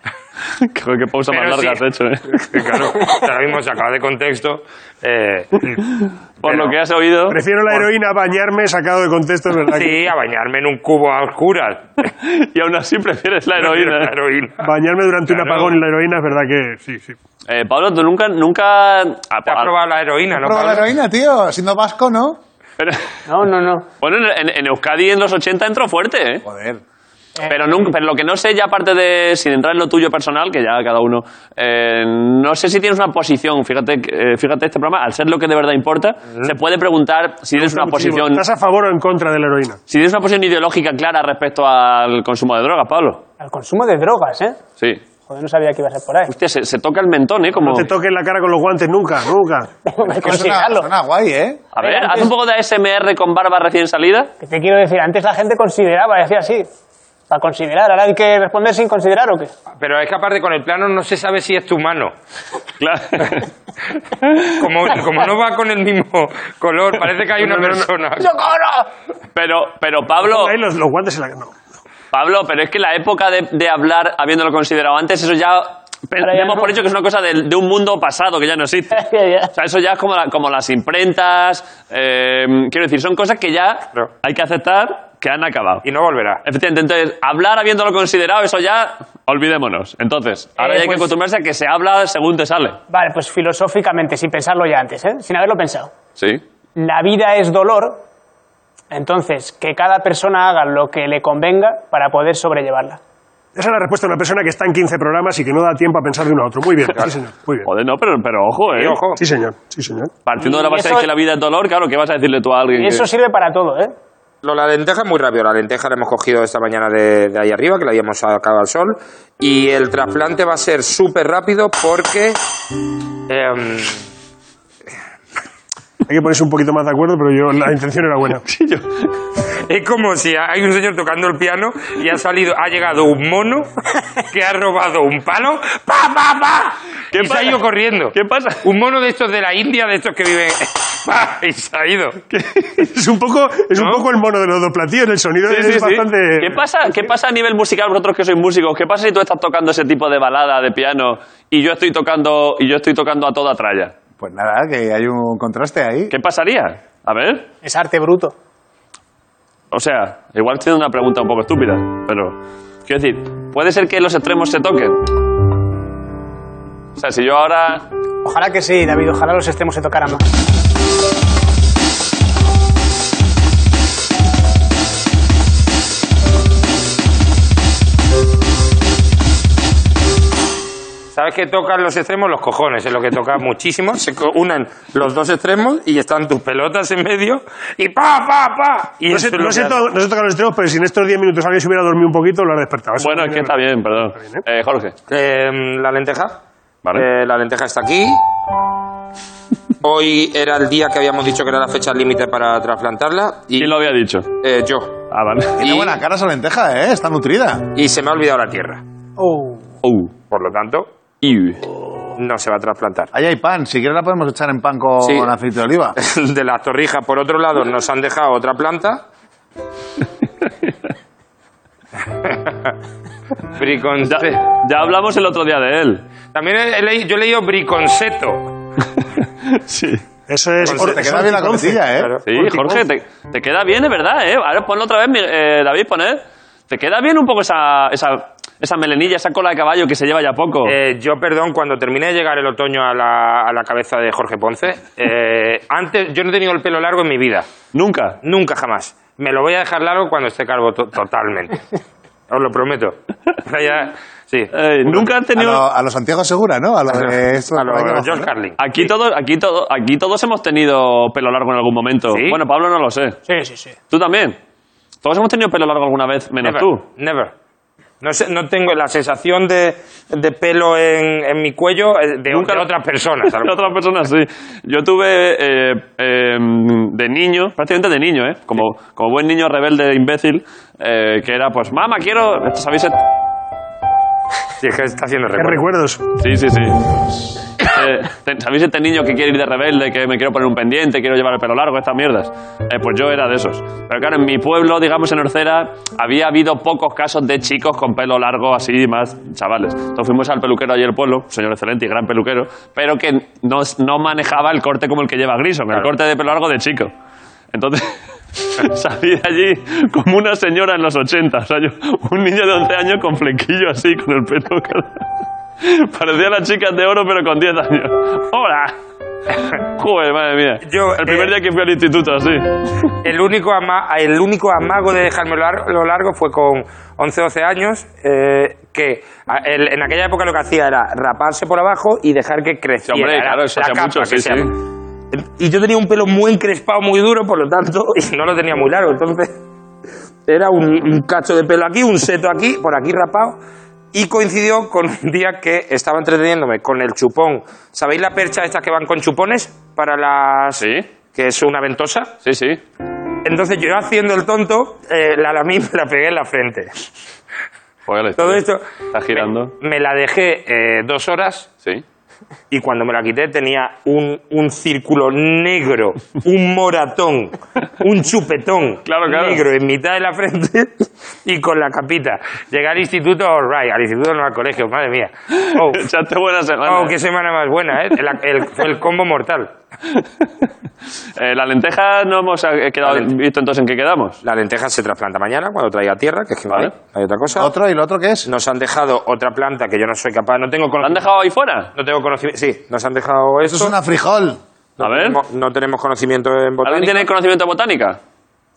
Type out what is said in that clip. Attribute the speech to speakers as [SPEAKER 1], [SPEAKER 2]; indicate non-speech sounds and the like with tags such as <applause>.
[SPEAKER 1] Creo que pausa más
[SPEAKER 2] Pero
[SPEAKER 1] larga
[SPEAKER 2] sí.
[SPEAKER 1] has hecho, ¿eh?
[SPEAKER 2] <laughs> claro, ahora mismo se acaba de contexto. eh,
[SPEAKER 1] <laughs> Por
[SPEAKER 2] Pero-
[SPEAKER 1] lo que has oído.
[SPEAKER 3] Prefiero la heroína a bañarme sacado de contexto, es verdad. que
[SPEAKER 2] sí, a bañarme en un cubo a oscuras.
[SPEAKER 1] <laughs> Y aún así prefieres la
[SPEAKER 2] La
[SPEAKER 1] heroína.
[SPEAKER 2] heroína.
[SPEAKER 3] Bañarme durante un
[SPEAKER 2] Claro.
[SPEAKER 3] apagón en la heroína es verdad que sí, sí.
[SPEAKER 1] Eh, Pablo, tú nunca. nunca ah,
[SPEAKER 2] Te has
[SPEAKER 1] ah,
[SPEAKER 2] probado la heroína, ¿no?
[SPEAKER 4] Prueba la
[SPEAKER 2] Pablo?
[SPEAKER 4] heroína, tío. Siendo vasco, ¿no?
[SPEAKER 1] pero-
[SPEAKER 5] No, no, no.
[SPEAKER 1] bueno, en, en Euskadi en los 80 entró fuerte, ¿eh?
[SPEAKER 4] Joder.
[SPEAKER 1] Pero, nunca, pero lo que no sé, ya aparte de, sin entrar en lo tuyo personal, que ya cada uno, eh, no sé si tienes una posición, fíjate, que- eh, fíjate este programa, al ser lo que de verdad importa, se puede preguntar si tienes una
[SPEAKER 3] Muchísimo.
[SPEAKER 1] posición,
[SPEAKER 3] ¿Estás a favor o en contra de la heroína?
[SPEAKER 1] si tienes una posición ideológica clara respecto al consumo de drogas, Pablo.
[SPEAKER 5] Al consumo de drogas, ¿eh?
[SPEAKER 1] Sí.
[SPEAKER 5] Joder, no sabía que iba a ser por ahí.
[SPEAKER 1] Hostia, se, se toca el mentón, ¿eh? Como...
[SPEAKER 3] No te toques la cara con los guantes nunca, nunca.
[SPEAKER 5] Tengo que
[SPEAKER 4] Que suena,
[SPEAKER 5] <laughs> considerarlo.
[SPEAKER 4] suena guay, ¿eh?
[SPEAKER 1] A ver,
[SPEAKER 5] Mira,
[SPEAKER 1] haz
[SPEAKER 5] antes-
[SPEAKER 1] un poco de ASMR con barba recién salida.
[SPEAKER 5] Que te quiero decir, antes la gente consideraba, decía así. Para considerar, ahora hay que responder sin considerar o qué. <laughs>
[SPEAKER 2] Pero es que aparte con el plano no se sabe si es tu mano.
[SPEAKER 3] <laughs>
[SPEAKER 1] Claro.
[SPEAKER 2] <laughs> Como, como no va con el mismo color, parece que hay una persona.
[SPEAKER 1] Pero, pero Pablo,
[SPEAKER 3] Ahí los, los guantes en la no.
[SPEAKER 1] Pablo, pero es que la época de, de hablar habiéndolo considerado antes, eso ya
[SPEAKER 5] Ahora ya
[SPEAKER 1] damos
[SPEAKER 5] no.
[SPEAKER 1] por hecho que es una cosa del- de, un mundo pasado que ya no
[SPEAKER 5] <laughs>
[SPEAKER 1] existe.
[SPEAKER 5] Ya, ya.
[SPEAKER 1] O sea, eso ya es como, la- como las imprentas. eh, quiero decir, son cosas que ya
[SPEAKER 2] Claro.
[SPEAKER 1] hay que aceptar que han acabado.
[SPEAKER 2] Y no volverá.
[SPEAKER 1] Efectivamente, entonces, hablar habiéndolo considerado, eso ya, olvidémonos. Entonces, ahora
[SPEAKER 5] Eh,
[SPEAKER 1] ya hay que
[SPEAKER 5] pues-
[SPEAKER 1] acostumbrarse a que se habla según te sale.
[SPEAKER 5] Vale, pues filosóficamente, sin pensarlo ya antes, ¿eh? sin haberlo pensado.
[SPEAKER 1] Sí.
[SPEAKER 5] La vida es dolor, entonces que cada persona haga lo que le convenga para poder sobrellevarla.
[SPEAKER 3] Esa es la respuesta de una persona que está en 15 programas y que no da tiempo a pensar de uno a otro. Muy bien, sí, señor. Muy bien.
[SPEAKER 1] Joder, no, pero, pero ojo, ¿eh?
[SPEAKER 2] Y ojo,
[SPEAKER 3] Sí, señor. Sí, señor.
[SPEAKER 1] Partiendo de la
[SPEAKER 5] Y
[SPEAKER 1] base de
[SPEAKER 5] eso-
[SPEAKER 1] que la vida es dolor, claro, ¿qué vas a decirle tú a alguien?
[SPEAKER 5] Y
[SPEAKER 1] que-
[SPEAKER 5] eso sirve para todo, ¿eh?
[SPEAKER 2] Lo, la lenteja es muy rápido. La lenteja la hemos cogido esta mañana de, de ahí arriba, que la habíamos sacado al sol. Y el trasplante va a ser súper rápido porque. em,
[SPEAKER 3] Hay que ponerse un poquito más de acuerdo, pero yo la intención era buena.
[SPEAKER 2] es como si hay un señor tocando el piano y ha salido, ha llegado un mono que ha robado un palo. ¡Pa, pa, pa!
[SPEAKER 1] ¿Qué
[SPEAKER 2] y
[SPEAKER 1] pasa?
[SPEAKER 2] se ha ido corriendo.
[SPEAKER 1] ¿Qué pasa?
[SPEAKER 2] Un mono de estos de la India, de estos que viven. ¡Pa! Y se ha ido.
[SPEAKER 3] <laughs> Es un poco, es un
[SPEAKER 2] ¿No?
[SPEAKER 3] poco el mono de los dos platillos. El sonido
[SPEAKER 1] Sí,
[SPEAKER 3] es
[SPEAKER 1] sí, sí.
[SPEAKER 3] bastante.
[SPEAKER 1] ¿Qué, pasa, ¿Qué pasa a nivel musical, vosotros que sois músicos? ¿Qué pasa si tú estás tocando ese tipo de balada de piano y yo estoy tocando, y yo estoy tocando a toda tralla?
[SPEAKER 4] Pues nada, que hay un contraste ahí.
[SPEAKER 1] ¿Qué pasaría? A ver.
[SPEAKER 5] Es arte bruto.
[SPEAKER 1] O sea, igual estoy haciendo una pregunta un poco estúpida, pero quiero decir, puede ser que los extremos se toquen. O sea, si yo ahora.
[SPEAKER 5] Ojalá que sí, David, ojalá los extremos se tocaran más.
[SPEAKER 2] ¿Sabes que tocan los extremos? Los cojones, es lo que toca muchísimo. Se co- unen los dos extremos y están tus pelotas en medio y ¡pa, pa, pa! Y
[SPEAKER 3] No
[SPEAKER 2] eso
[SPEAKER 3] sé,
[SPEAKER 2] es lo
[SPEAKER 3] no, sé
[SPEAKER 2] que
[SPEAKER 3] to- no sé tocar los extremos, pero si en estos 10 minutos alguien se hubiera dormido un poquito, lo ha despertado. Eso
[SPEAKER 1] Bueno, es que está bien, perdón.
[SPEAKER 3] bien,
[SPEAKER 1] Eh, Jorge.
[SPEAKER 2] Eh, la lenteja.
[SPEAKER 1] Vale.
[SPEAKER 2] Eh, la lenteja está aquí. Hoy era el día que habíamos dicho que era la fecha límite para trasplantarla. Y
[SPEAKER 1] ¿Quién lo había dicho?
[SPEAKER 2] eh, yo.
[SPEAKER 1] Ah, vale.
[SPEAKER 4] Tiene
[SPEAKER 2] Y-
[SPEAKER 4] buena cara esa lenteja, ¿eh? Está nutrida.
[SPEAKER 2] Y se me ha olvidado la tierra.
[SPEAKER 5] Oh.
[SPEAKER 1] Uh.
[SPEAKER 2] Por lo tanto,
[SPEAKER 1] Iu.
[SPEAKER 2] no se va a trasplantar.
[SPEAKER 4] Ahí hay pan. Si quieres la podemos echar en pan con
[SPEAKER 2] Sí.
[SPEAKER 4] aceite de oliva.
[SPEAKER 2] <laughs> De las torrijas, por otro lado, nos han dejado otra planta.
[SPEAKER 1] Ya,
[SPEAKER 2] Briconce-
[SPEAKER 1] ya hablamos el otro día de él.
[SPEAKER 2] También he- he leí- yo he leído briconceto.
[SPEAKER 1] Sí.
[SPEAKER 3] Eso es.
[SPEAKER 4] Pues te queda bien la
[SPEAKER 3] horticonce.
[SPEAKER 4] coletilla, ¿eh?
[SPEAKER 2] Claro.
[SPEAKER 1] Sí, Jorge, te, te queda bien, es verdad, ¿eh? Ahora ponlo otra vez, mi- eh, David, poner. Te queda bien un poco esa, esa, esa melenilla, esa cola de caballo que se lleva ya poco.
[SPEAKER 2] Eh, yo, perdón, cuando terminé de llegar el otoño a la, a la cabeza de Jorge Ponce, eh, <laughs> antes yo no he tenido el pelo largo en mi vida.
[SPEAKER 1] Nunca.
[SPEAKER 2] Nunca jamás. Me lo voy a dejar largo cuando esté calvo to- totalmente. Os lo prometo.
[SPEAKER 1] <laughs>
[SPEAKER 2] Ahora ya- sí.
[SPEAKER 1] Eh, nunca has
[SPEAKER 4] A,
[SPEAKER 1] tenido.
[SPEAKER 4] lo, a lo Santiago Segura, ¿no? A lo de
[SPEAKER 1] Pues,
[SPEAKER 4] esto.
[SPEAKER 2] A
[SPEAKER 4] por ahí
[SPEAKER 2] lo
[SPEAKER 4] abajo,
[SPEAKER 2] George
[SPEAKER 4] ¿no?
[SPEAKER 2] Carlin.
[SPEAKER 1] Aquí todos, aquí todo, aquí todos hemos tenido pelo largo en algún momento.
[SPEAKER 2] ¿Sí?
[SPEAKER 1] Bueno, Pablo no lo sé.
[SPEAKER 5] Sí, sí, sí.
[SPEAKER 1] Tú también. Todos hemos tenido pelo largo alguna vez, menos
[SPEAKER 2] Never.
[SPEAKER 1] tú.
[SPEAKER 2] Never. No, sé- no tengo la sensación de, de pelo en, en mi cuello eh, de,
[SPEAKER 1] Nunca
[SPEAKER 2] de
[SPEAKER 1] lo-
[SPEAKER 2] otras
[SPEAKER 1] <laughs>
[SPEAKER 2] personas. a lo
[SPEAKER 1] De otras personas, sí. Yo tuve eh, eh, de niño, prácticamente de niño, ¿eh? Como, como buen niño rebelde imbécil, eh, que era pues, mamá, quiero. Esto, ¿Sabéis?
[SPEAKER 2] Sí, es que está haciendo
[SPEAKER 3] Qué
[SPEAKER 2] recuerdo.
[SPEAKER 3] recuerdos.
[SPEAKER 1] Sí, sí, sí. Eh, te- ¿Sabéis este niño que quiere ir de rebelde, que me quiero poner un pendiente, quiero llevar el pelo largo, estas mierdas? Eh, pues yo era de esos. Pero claro, en mi pueblo, digamos en Orcera, había habido pocos casos de chicos con pelo largo así, más chavales. Entonces fuimos al peluquero allí del pueblo, señor excelente y gran peluquero, pero que no, no manejaba el corte como el que lleva Grison, el corte de pelo largo de chico. Entonces... <laughs> Salí de allí como una señora en los 80, o sea, yo, un niño de 11 años con flequillo así, con el pelo. <laughs> Parecía las chicas de oro, pero con 10 años. ¡Hola! <laughs> Joder, madre mía.
[SPEAKER 2] Yo,
[SPEAKER 1] el primer
[SPEAKER 2] eh,
[SPEAKER 1] día que fui al instituto, así.
[SPEAKER 2] El único, ama- el único amago de dejarme lo largo, lo largo fue con 11 12 años, eh, que a- el- en aquella época lo que hacía era raparse por abajo y dejar que creciera.
[SPEAKER 1] hombre,
[SPEAKER 2] era
[SPEAKER 1] claro, eso
[SPEAKER 2] la
[SPEAKER 1] hacía
[SPEAKER 2] capa
[SPEAKER 1] mucho,
[SPEAKER 2] que
[SPEAKER 1] sí,
[SPEAKER 2] se
[SPEAKER 1] sí.
[SPEAKER 2] llama. Y yo tenía un pelo muy encrespado, muy duro, por lo tanto, <laughs> y no lo tenía muy largo. Entonces, era un, un cacho de pelo aquí, un seto aquí, por aquí rapado. Y coincidió con un día que estaba entreteniéndome con el chupón. ¿Sabéis la percha estas que van con chupones para las...
[SPEAKER 1] Sí.
[SPEAKER 2] que es una ventosa?
[SPEAKER 1] Sí, sí.
[SPEAKER 2] Entonces yo haciendo el tonto, eh, la lamí <laughs> y me la pegué en la frente.
[SPEAKER 1] Joder, la
[SPEAKER 2] Todo
[SPEAKER 1] historia.
[SPEAKER 2] esto
[SPEAKER 1] Está girando.
[SPEAKER 2] me, me la dejé eh, dos horas
[SPEAKER 1] Sí. <laughs>
[SPEAKER 2] Y cuando me la quité tenía un, un círculo negro, un moratón, un chupetón
[SPEAKER 1] <laughs> Claro, claro.
[SPEAKER 2] negro en mitad de la frente y con la capita. Llegué al instituto, all right, al instituto no al colegio, madre mía.
[SPEAKER 1] <laughs>
[SPEAKER 2] Oh,
[SPEAKER 1] Echaste buena semana.
[SPEAKER 2] oh, qué semana más buena, ¿eh? El, el- fue el combo mortal.
[SPEAKER 1] Eh, la lenteja no hemos eh, quedado, visto entonces en qué quedamos.
[SPEAKER 2] La lenteja se trasplanta mañana cuando traiga tierra, que es que no
[SPEAKER 1] Vale.
[SPEAKER 2] hay, no hay otra cosa.
[SPEAKER 4] ¿Otro? ¿Y el otro qué es?
[SPEAKER 2] Nos han dejado otra planta que yo no soy capaz, no
[SPEAKER 1] ¿La
[SPEAKER 2] tengo
[SPEAKER 1] han
[SPEAKER 2] conocimiento.
[SPEAKER 1] dejado ahí fuera?
[SPEAKER 2] No tengo conocimiento. Sí, nos han dejado esto.
[SPEAKER 4] Esto es una frijol.
[SPEAKER 1] A ver,
[SPEAKER 2] No, no tenemos conocimiento en
[SPEAKER 1] ¿alguien
[SPEAKER 2] botánica.
[SPEAKER 1] tiene conocimiento de botánica?